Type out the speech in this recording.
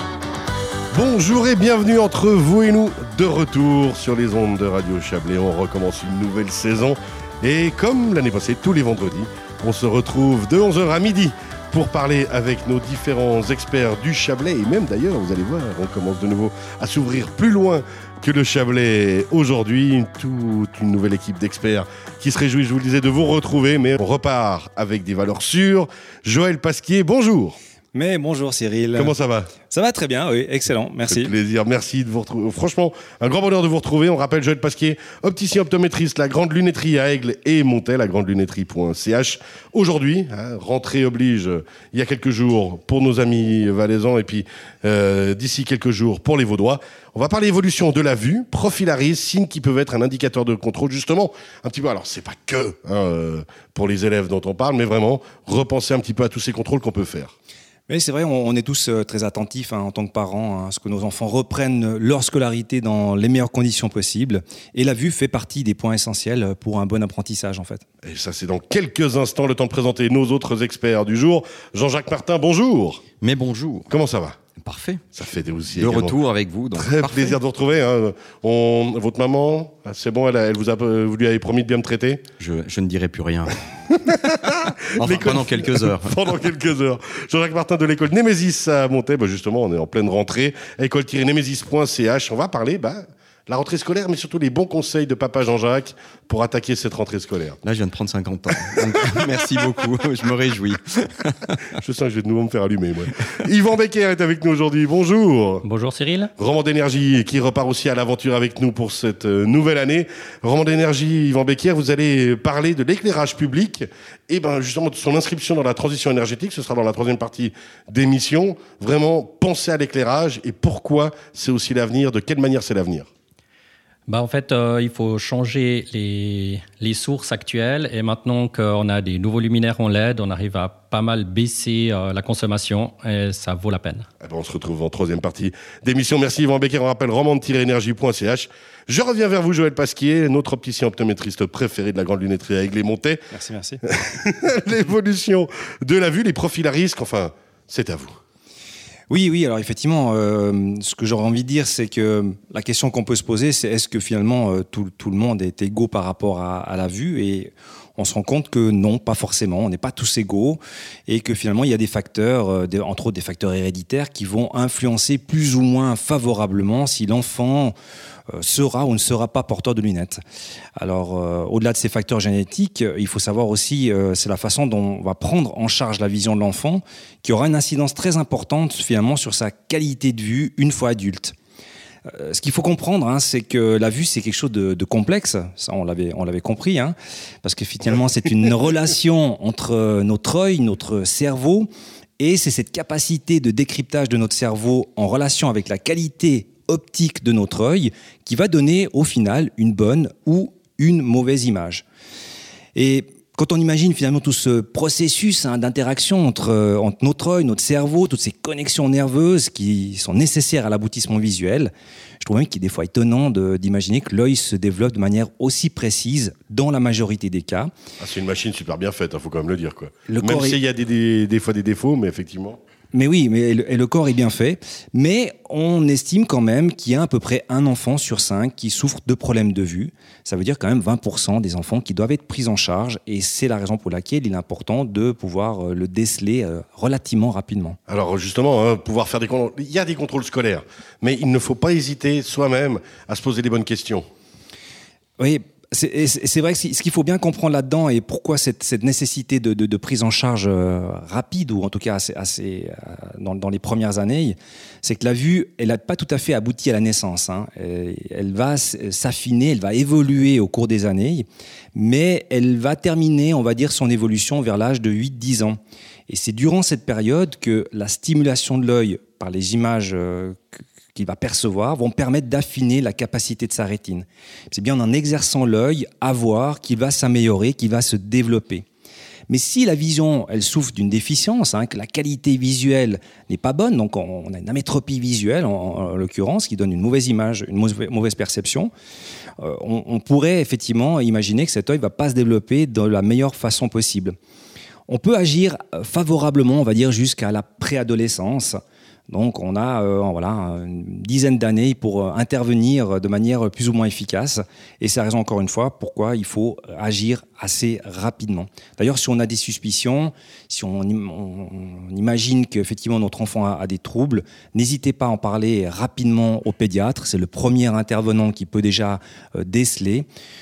Bonjour et bienvenue entre vous et nous, de retour sur les ondes de Radio Chablais. On recommence une nouvelle saison et comme l'année passée, tous les vendredis, on se retrouve de 11h à midi pour parler avec nos différents experts du Chablais et même d'ailleurs, vous allez voir, on commence de nouveau à s'ouvrir plus loin que le Chablais aujourd'hui. Toute une nouvelle équipe d'experts qui se réjouit, je vous le disais, de vous retrouver, mais on repart avec des valeurs sûres. Joël Pasquier, bonjour. Mais bonjour Cyril. Comment ça va Ça va très bien, oui, excellent, merci. plaisir, merci de vous retrouver. Franchement, un grand bonheur de vous retrouver. On rappelle Joël Pasquier, opticien optométriste, la grande lunetterie à Aigle et Montel, la grande lunetterie.ch. Aujourd'hui, hein, rentrée oblige, il y a quelques jours pour nos amis valaisans et puis euh, d'ici quelques jours pour les Vaudois. On va parler évolution de la vue, profilarise, signes qui peuvent être un indicateur de contrôle, justement. Un petit peu, alors c'est pas que hein, euh, pour les élèves dont on parle, mais vraiment repenser un petit peu à tous ces contrôles qu'on peut faire. Oui, c'est vrai, on, est tous euh, très attentifs hein, en tant que parents hein, à ce que nos enfants reprennent leur scolarité dans les meilleures conditions possibles. Et la vue fait partie des points essentiels pour un bon apprentissage, en fait. Et ça, c'est dans quelques instants le temps de présenter nos autres experts du jour. Jean-Jacques Martin, bonjour. Mais bonjour. Comment ça va? Parfait. Ça fait aussi. De retour avec vous. Donc Très plaisir de vous retrouver. Hein. votre maman, c'est bon, elle, vous, a, vous lui avez promis de bien me traiter je, ne dirai plus rien. pendant quelques heures. pendant quelques heures. Jean-Jacques Martin de l'école Némésis à Montaix. Bah justement, on est en pleine rentrée. École-némésis.ch. On va parler bah, la rentrée scolaire, mais surtout les bons conseils de papa Jean-Jacques pour attaquer cette rentrée scolaire. Là, je viens de prendre 50 ans. merci beaucoup, je me réjouis. je sens que je vais de nouveau me faire allumer. Moi. Yvan Becker est avec nous aujourd'hui. Bonjour. Bonjour Cyril. Roman d'énergie qui repart aussi à l'aventure avec nous pour cette euh, nouvelle année. Roman d'énergie, Yvan Becker, vous allez parler de l'éclairage public et ben justement de son inscription dans la transition énergétique. Ce sera dans la troisième partie d'émission. Vraiment penser à l'éclairage et pourquoi c'est aussi l'avenir, de quelle manière c'est l'avenir bah en fait, euh, il faut changer les, les, sources actuelles et maintenant qu'on a des nouveaux luminaires en LED, on arrive à pas mal baisser euh, la consommation et ça vaut la peine. Eh ben, on se retrouve en troisième partie d'émission. Merci Yvan Becker. On rappelle romande-énergie.ch. Je reviens vers vous, Joël Pasquier, notre opticien optométriste préféré de la grande lunetterie avec les montées. Merci, merci. L'évolution de la vue, les profils à risque, enfin, c'est à vous. Oui, oui, alors effectivement, euh, ce que j'aurais envie de dire, c'est que la question qu'on peut se poser, c'est est-ce que finalement euh, tout, le monde est égaux par rapport à, à, la vue? Et on se rend compte que non, pas forcément, on n'est pas tous égaux, et que finalement il y a des facteurs, euh, entre autres des facteurs héréditaires, qui vont influencer plus ou moins favorablement si l'enfant euh, sera ou ne sera pas porteur de lunettes. Alors, euh, au-delà de ces facteurs génétiques, il faut savoir aussi, c'est la façon dont on va prendre en charge la vision de l'enfant qui aura une incidence très importante finalement sur sa qualité de vue une fois adulte. Ce qu'il faut comprendre, hein, c'est que la vue, c'est quelque chose de, complexe. Ça, on l'avait, on l'avait compris, hein, parce que finalement, c'est une relation entre notre œil, notre cerveau, et c'est cette capacité de décryptage de notre cerveau en relation avec la qualité optique de notre œil qui va donner au final une bonne ou une mauvaise image. Et quand on imagine finalement tout ce processus hein, d'interaction entre, euh, entre, notre œil, notre cerveau, toutes ces connexions nerveuses qui sont nécessaires à l'aboutissement visuel, je trouve même qu'il est des fois étonnant d'imaginer que l'œil se développe de manière aussi précise dans la majorité des cas. Ah, c'est une machine super bien faite, il hein, faut quand même le dire. Quoi. même s'il y a des, des fois des défauts, mais effectivement. Mais oui, mais et le, corps est bien fait. Mais on estime quand même qu'il y a à peu près un enfant sur cinq qui souffre de problèmes de vue. Ça veut dire quand même 20% des enfants qui doivent être pris en charge. Et c'est la raison pour laquelle il est important de pouvoir euh, le déceler euh, relativement rapidement. Alors justement, hein, pouvoir faire des contrôles. Il y a des contrôles scolaires, mais il ne faut pas hésiter soi-même à se poser les bonnes questions. Oui, c'est vrai que ce qu'il faut bien comprendre là-dedans et pourquoi cette, nécessité de, prise en charge euh, rapide ou en tout cas assez, euh, dans, les premières années, c'est que la vue, elle n'a pas tout à fait abouti à la naissance. Hein. Elle va s'affiner, elle va évoluer au cours des années, mais elle va terminer, on va dire, son évolution vers l'âge de 8-10 ans. Et c'est durant cette période que la stimulation de l'œil par les images euh, qu'il va percevoir vont permettre d'affiner la capacité de sa rétine. C'est bien en exerçant l'œil à voir qu'il va s'améliorer, qu'il va se développer. Mais si la vision, elle souffre d'une déficience, hein, que la qualité visuelle n'est pas bonne, donc on a une amétropie visuelle en, l'occurrence, qui donne une mauvaise image, une mauvaise perception, euh, on, pourrait effectivement imaginer que cet œil va pas se développer de la meilleure façon possible. On peut agir favorablement, on va dire, jusqu'à la préadolescence. Donc on a euh, voilà, une dizaine d'années pour euh, intervenir de manière plus ou moins efficace. Et c'est la raison, encore une fois, pourquoi il faut agir assez rapidement. D'ailleurs, si on a des suspicions, si on, imagine qu'effectivement notre enfant a, des troubles, n'hésitez pas à en parler rapidement au pédiatre. C'est le premier intervenant qui peut déjà euh, déceler.